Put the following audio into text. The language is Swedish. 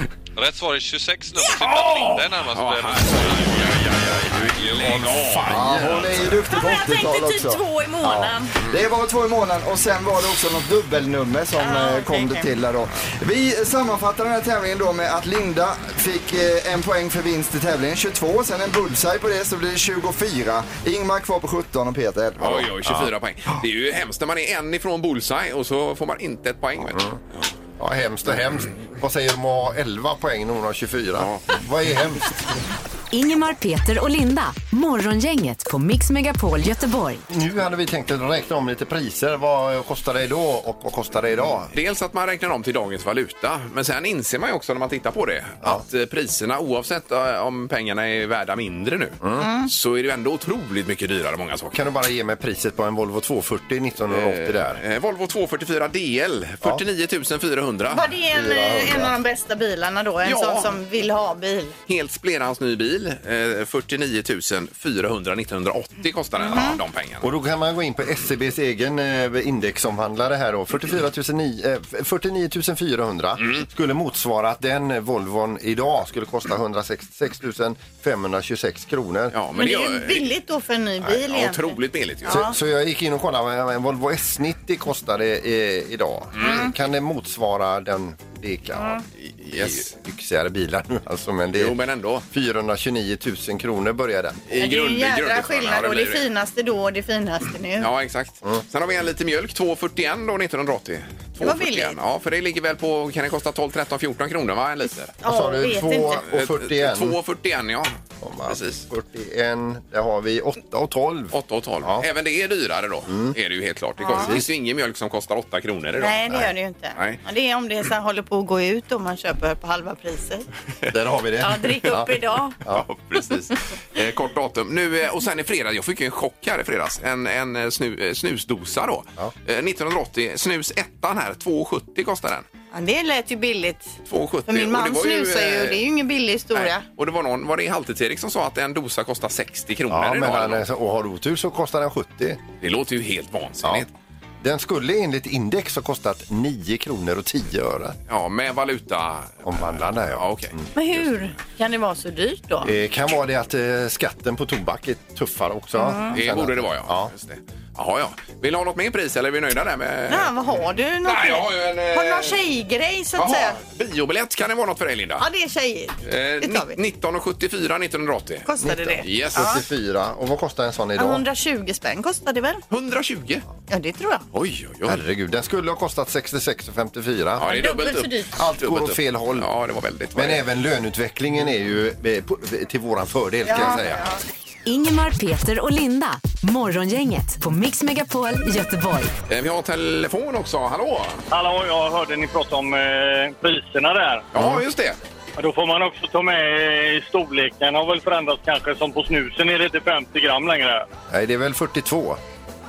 Rätt svar är 26 nummer. Så där Linda är närmast. Ja, där. Ja, hon är ju duktig Ja, på men jag 80-tal tänkte typ också. två i månaden. Det var två i månaden och sen var det också något dubbelnummer som Ah, eh, okej, kom det okej. till där då. Vi sammanfattar den här tävlingen då med att Linda fick eh, en poäng för vinst i tävlingen, 22. Sen en bullseye på det så blir det 24. Ingmar kvar på 17 och Peter 11. då. Oj, oj, 24 poäng. Det är ju hemskt när man är en ifrån bullseye och så får man inte ett poäng. Vet du. Ja, hemskt och hemskt. Vad säger de om att ha 11 poäng när hon har 24? Vad är hemskt? Ingemar, Peter och Linda. Morgongänget på Mix Megapol Göteborg. Nu hade vi tänkt att räkna om lite priser. Vad kostar det då och vad kostar det idag? Dels att man räknar om till dagens valuta, men sen inser man ju också när man tittar på det att eh, priserna, oavsett eh, om pengarna är värda mindre nu, Mm. så är det ju ändå otroligt mycket dyrare många saker. Kan du bara ge mig priset på en Volvo 240 1980 där? Eh, Volvo 244 DL, 49 400. Var det en, eh, en av de bästa bilarna då? En Ja. sån som vill ha bil? Helt splendans ny bil. bil. Eh, 49 400 1980 kostade den, Mhm. de pengarna. Och då kan man gå in på SCBs egen eh, indexomhandlare här då. 44 9, eh, 49 400 Mm. skulle motsvara att den Volvon idag skulle kosta 166 526 kronor. Ja, men, Men det gör- är ju billigt då för en ny bil Ja, egentligen. otroligt billigt ju. Så, så jag gick in och kollade vad en Volvo S90 kostade eh, idag. Mm. Kan det motsvara den? Det kan. Yes. Det är ju Yxigare bilar nu alltså, men det är Jo, men ändå. 429 000 kronor börjar den. I Ja, det är en grund- jädra grundutförande, ja, skillnad det på det blir det. finaste då och det finaste nu. Ja, exakt. Sen har vi en liten mjölk, 2,41 då 1980. Det var 2,41. billigt. Ja, för det ligger väl på, kan det kosta 12, 13, 14 kronor va, en liter? Vad sa Ja, du? vet Två inte. och 41. 2,41 ja. Komma. Eh, Precis. 41, där har vi 8 och 12. 8 och 12. Ja. Även det är dyrare då, är det ju helt klart. Det kostar- det finns ju ingen mjölk som kostar 8 kronor idag. Mm. Nej, det gör det ju inte. Nej. Ja, det är om det sen håller på att gå ut och man köper på halva priset. Där har vi det. Ja, drick upp idag. Ja, precis. Eh, kort datum. Nu, eh, och sen i fredags, jag fick ju en chock här i fredags. En, en eh, snu, eh, snusdosa då. Ja. Eh, 1980, snus ettan här, 2,70 kostar den. Ja, det lät ju billigt. 2,70. För min Och det man var snusar ju eh, och det är ju ingen billig historia. nej. Och det var någon, var det Halvtids-Erik som sa att en dosa kostar 60 kronor Ja, men idag? han, är så- och har du otur så kostar den 70. Det låter ju helt Ja. vansinnigt. Ja. Den skulle enligt index ha kostat 9 kronor och 10 öre. med valuta... Omvandlarna, ja. Mm. Ja, okej. Men hur kan det vara så dyrt då? Eh, Det kan vara det att eh, skatten på tobak är tuffare också. Det Mm. Sen- borde det vara, ja. ja. Just det. Jaha, ja. Vill du ha något mer pris eller är vi nöjda där med... Ja, vad har du? Något? Nej, jag har ju en... eh, Har du någon tjejgrej så att Jaha, säga? biobiljett kan det vara något för dig, Linda? Ja, det är tjejigt. Eh, det tar vi. 1974 1980. Kostade det? Yes. Ja. 74. Och vad kostar en sån Ja, idag? 120 spänn kostade det väl? 120. Ja, det tror jag. Oj, oj, oj. Herregud, den skulle ha kostat 66,54. Ja, det är Dubbelt dubbelt så upp. dyrt. Allt går Dubbelt åt upp. fel håll. Ja, det var väldigt. Men även löneutvecklingen är ju eh, på- till våran fördel kan jag säga. Ingemar, Peter och Linda. Morgongänget på Mix Megapol Göteborg. Eh, Vi har telefon också. Hallå! Hallå, jag hörde ni prata om eh, priserna där. Ja, just det. Ja, Då får man också ta med eh, storleken har väl förändrats kanske. Som på snusen är det inte 50 gram längre. Nej, det är väl 42.